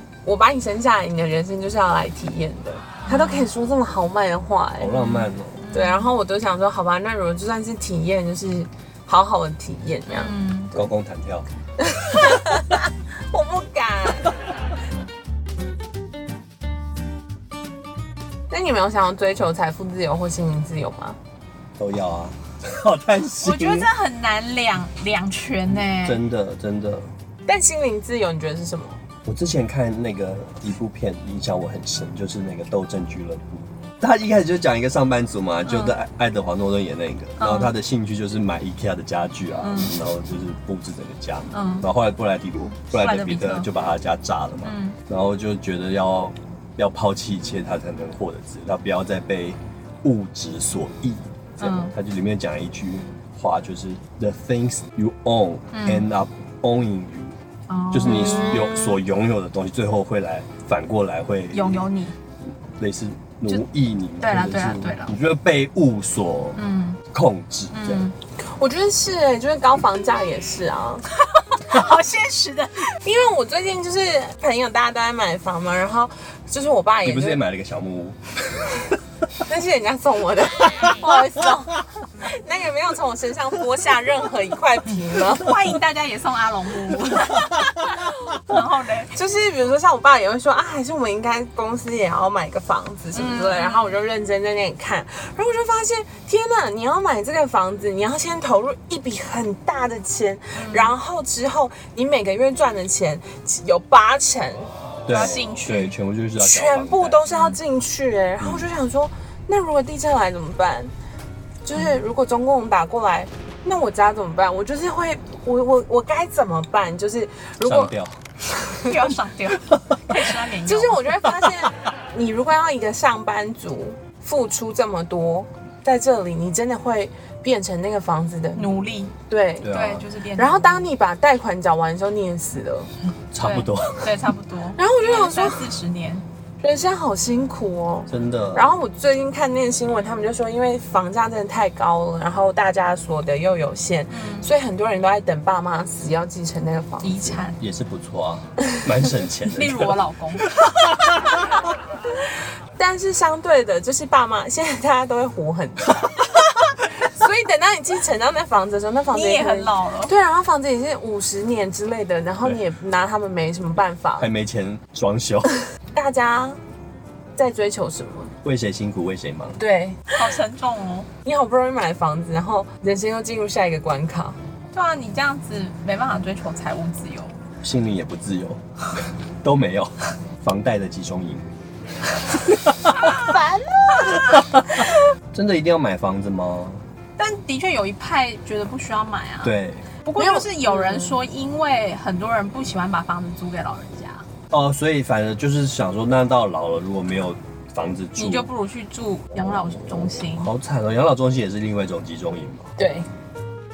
我把你生下来，你的人生就是要来体验的。他都可以说这么豪迈的话、哎好浪漫哦！对，然后我都想说，好吧，那如果就算是体验，就是好好的体验那样。嗯，高空弹跳，我不敢。 那你们有想要追求财富自由或心灵自由吗？都要啊， 好贪心。我觉得这很难两两全呢、真的真的，但心灵自由你觉得是什么？我之前看那个一部片影响我很深，就是那个《斗争俱乐部》。他一开始就讲一个上班族嘛，就嗯在爱爱德华诺顿演那个，然后他的兴趣就是买 IKEA 的家具啊，然后就是布置整个家，嗯然后后来布莱迪布布莱德彼布莱德特彼特就把他的家炸了嘛，嗯然后就觉得要要抛弃一切他才能获得自由，他不要再被物质所役，这样、嗯他就里面讲一句话，就是 The things you own 嗯 end up owning you。哦就是你有所拥有的东西，最后会来反过来会拥有你，类似奴役你，对啦或者对啦是对啦你就会被物所嗯控制这样嗯。，我觉得是哎、就是高房价也是 啊。好现实的，因为我最近就是朋友大家都在买房嘛，然后就是我爸你也不就是也买了一个小木屋？那是人家送我的，不好意思哦。那个没有从我身上剥下任何一块皮呢。欢迎大家也送阿龙屋。然后嘞，就是比如说像我爸也会说啊，还是我们应该公司也要买个房子什么之类的，嗯然后我就认真在那里看，然后我就发现，天呐，你要买这个房子，你要先投入一笔很大的钱，嗯然后之后你每个月赚的钱有八成对要进去对，全部就是要交房贷全部都是要进去嗯哎、然后我就想说，那如果地震来怎么办？嗯就是如果中共打过来，那我家怎么办？我就是会，我我我该怎么办？就是如果上吊。又要上吊，可以吃安眠药就是我就会发 现，你如果要一个上班族付出这么多，在这里你真的会变成那个房子的奴努力，对。对啊对，，就是变。然后当你把贷款缴完的时候，你也死了。差不多，对，差不多。然后我就想三说，嗯四十年，人生好辛苦哦。 真的。然后我最近看那个新闻，他们就说，因为房价真的太高了，然后大家所得又有限，嗯所以很多人都在等爸妈死要继承那个房遗子。产，也是不错啊，蛮省钱的。 例如我老公，但是相对的，就是爸妈现在大家都会活很 久，所以等到你继承到那房子的时候，那房你子也可能很老了，对，然后房子也是五十年之类的，然后你也拿他们没什么办法还。没钱装修，大家在追求什么？ 为谁辛苦为谁忙。对好沉重哦。你好不容易买房子，然后人生又进入下一个关卡。对啊，你这样子没办法追求财务自由。心里也不自由， 都没有，房贷的集中营，烦 真的一定要买房子吗？但的确有一派觉得不需要买啊。。对，不过没有就是有人说，因为很多人不喜欢把房子租给老人家，哦，所以反正就是想说，那到老了如果没有房子住，你就不如去住养老中心。好惨哦。养老中心也是另外一种集中营嘛。对。